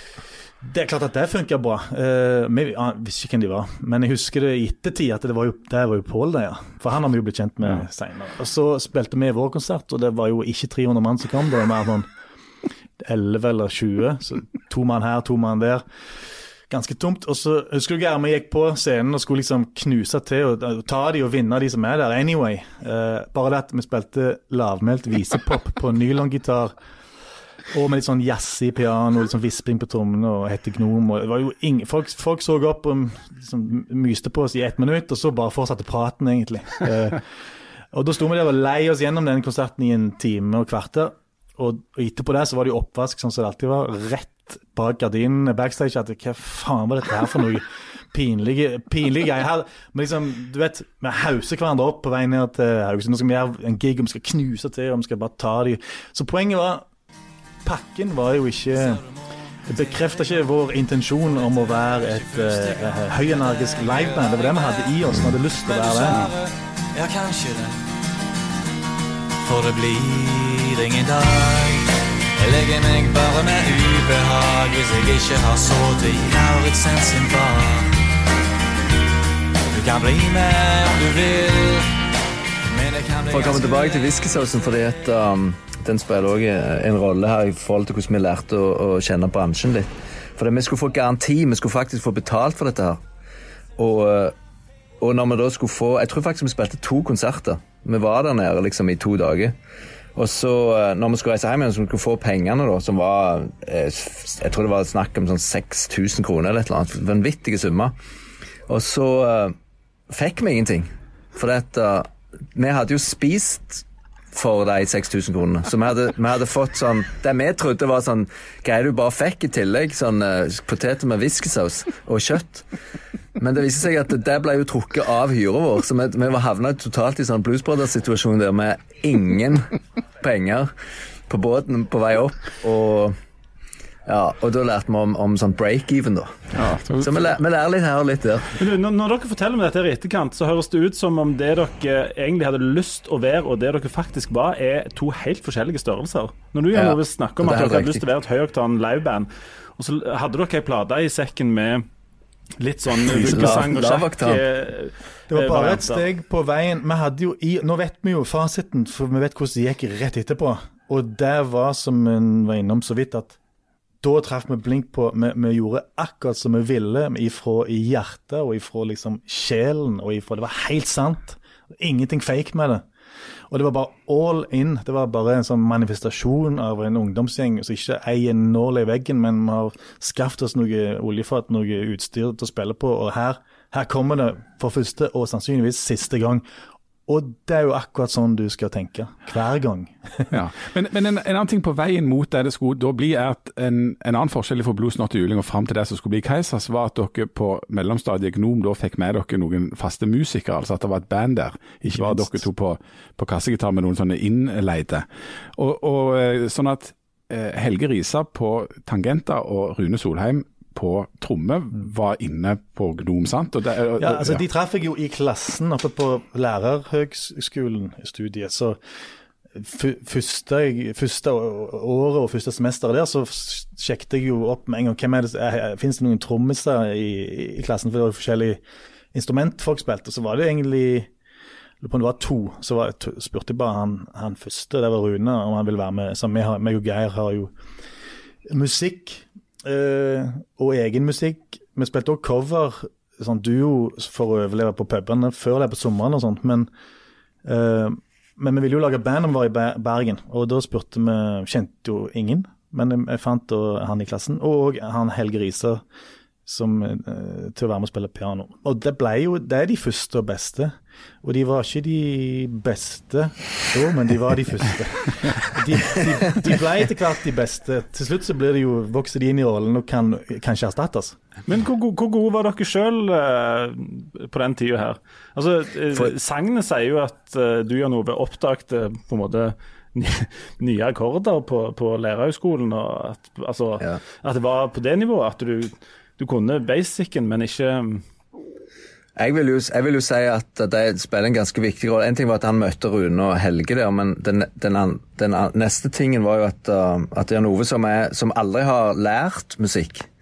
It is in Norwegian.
det er klart at det funka bra. Eh, vi uh, visste ikke hvem de var, men jeg husker det i ettertid at det var jo, der var jo Pål, der, ja. For han har vi jo blitt kjent med seinere. Og så spilte vi vår konsert, og det var jo ikke 300 mann som kom, det var mer sånn 11 eller 20. Så to mann her, to mann der. Ganske tomt. Og så husker du Germe gikk på scenen og skulle liksom knuse til og ta de og vinne de som er der. Anyway. Eh, bare det at vi spilte lavmælt visepop på nylongitar. Og med litt sånn jazzy piano, litt sånn visping på trommene og hette Gnom. Og det var jo ingen, folk, folk så opp og liksom myste på oss i ett minutt, og så bare fortsatte praten, egentlig. Eh, og da sto vi der og lei oss gjennom den konserten i en time og kvarter. Og, og etterpå det så var det jo oppvask, sånn som det alltid var. Rett bak gardinen backstage. At hva faen var dette her for noe pinlige, pinlige greier? Liksom, du vet, vi hauser hverandre opp på vei ned til Haugesund. Nå skal vi gjøre en gig, og vi skal knuse til, og vi skal bare ta de. Så poenget var Pakken var jo ikke Det bekrefta ikke vår intensjon om å være et uh, høyenergisk liveband. Det var det vi hadde i oss. Vi hadde lyst til å være det. Ja, kanskje det. For det blir ingen dag. Jeg legger meg bare med ubehag hvis jeg ikke har sovet i Lauritzen sin bar. Du kan bli med om du vil, For å komme tilbake til whiskysausen, fordi at um, den spiller også en rolle her i forhold til hvordan vi lærte å, å kjenne bransjen litt. Fordi vi skulle få garanti, vi skulle faktisk få betalt for dette her. Og, uh, og når vi da skulle få Jeg tror faktisk vi spilte to konserter. Vi var der nede liksom i to dager. Og så, uh, når vi skulle reise hjem igjen, så vi skulle få pengene, da, som var eh, Jeg tror det var snakk om sånn 6000 kroner eller et eller annet. Vanvittige summer. Og så uh, fikk vi ingenting. For dette vi hadde jo spist for de 6000 kronene. Så vi hadde, vi hadde fått sånn Det vi trodde var sånn greier du bare fikk i tillegg. Sånn uh, poteter med whiskysaus og kjøtt. Men det viste seg at det ble jo trukket av hyra vår, så vi, vi var havna totalt i sånn Blues Brothers-situasjon der med ingen penger på båten på vei opp. Og ja, og da lærte vi om, om sånn break-even, da. Ja, så, vi, lærer, vi lærer litt her og litt der. Når, når dere forteller om dette i etterkant, så høres det ut som om det dere egentlig hadde lyst å være, og det dere faktisk var, er to helt forskjellige størrelser. Når du Ja, snakker om at er dere hadde lyst til å være et høyoktan liveband, og så hadde dere ei plate i sekken med litt sånn vulkesang og sjakk eh, Det var bare et steg på veien. Vi hadde jo i, Nå vet vi jo fasiten, for vi vet hvordan det gikk rett etterpå. Og det var, som vi var innom så vidt, at da traff vi blink på Vi, vi gjorde akkurat som vi ville, ifra i hjertet og ifra liksom sjelen. og ifra, Det var helt sant. Ingenting fake med det. Og det var bare all in. Det var bare en sånn manifestasjon av en ungdomsgjeng som ikke eier nål i veggen, men vi har skaffet oss noe oljefat, noe utstyr til å spille på. Og her, her kommer det for første og sannsynligvis siste gang. Og det er jo akkurat sånn du skal tenke. Hver gang. ja. Men, men en, en annen ting på veien mot det det skulle da bli, er at en, en annen forskjell fra Blues og Juling og fram til det som skulle bli Keisers, var at dere på mellomstadiet Gnom da fikk med dere noen faste musikere, altså at det var et band der. Ikke bare dere to på, på kassegitar med noen sånne innleide. Og, og eh, sånn at eh, Helge Risa på tangenter og Rune Solheim på tromme var inne på Gnom, sant? Og det, og- Ja, altså ja. De traff jeg jo i klassen oppe på lærerhøgskolen, studiet. Så første, første året og første semester der, så sjekket jeg jo opp med en gang hvem er det, Fins det noen trommiser i, i klassen, for det var forskjellige instrument folk spilte. Så var det egentlig lurer på om det var to. Så var, to- spurte jeg bare han, han første, det var Rune, om han ville være med. Så har, meg og Geir har jo musikk eh, og egen musikk. Vi spilte også cover, sånn duo, for å overleve på pubene før det på sommeren og sånt. Men, uh, men vi ville jo lage band om vi var i Bergen, og da spurte vi Kjente jo ingen, men jeg, fant han i klassen, og han Helge Riise som, eh, til å være med og spille piano. Og det ble jo Det er de første og beste. Og de var ikke de beste da, men de var de første. De, de, de ble etter hvert de beste. Til slutt så blir de jo, vokser de inn i rollen og kan kanskje erstattes. Men hvor, hvor gode var dere sjøl på den tida her? Altså, eh, For- Sangene sier jo at eh, du Jan Ove oppdagte på en måte nye akkorder på, på lærerhøgskolen, og at, altså, Ja. at det var på det nivået at du, du kunne basicen, men ikke Jeg vil, jo, jeg vil jo si at det spiller en ganske viktig rolle. En ting var at han møtte Rune og Helge der, men den, den, an- den an- neste tingen var jo at, uh, at Jan Ove, som, er, som aldri har lært musikk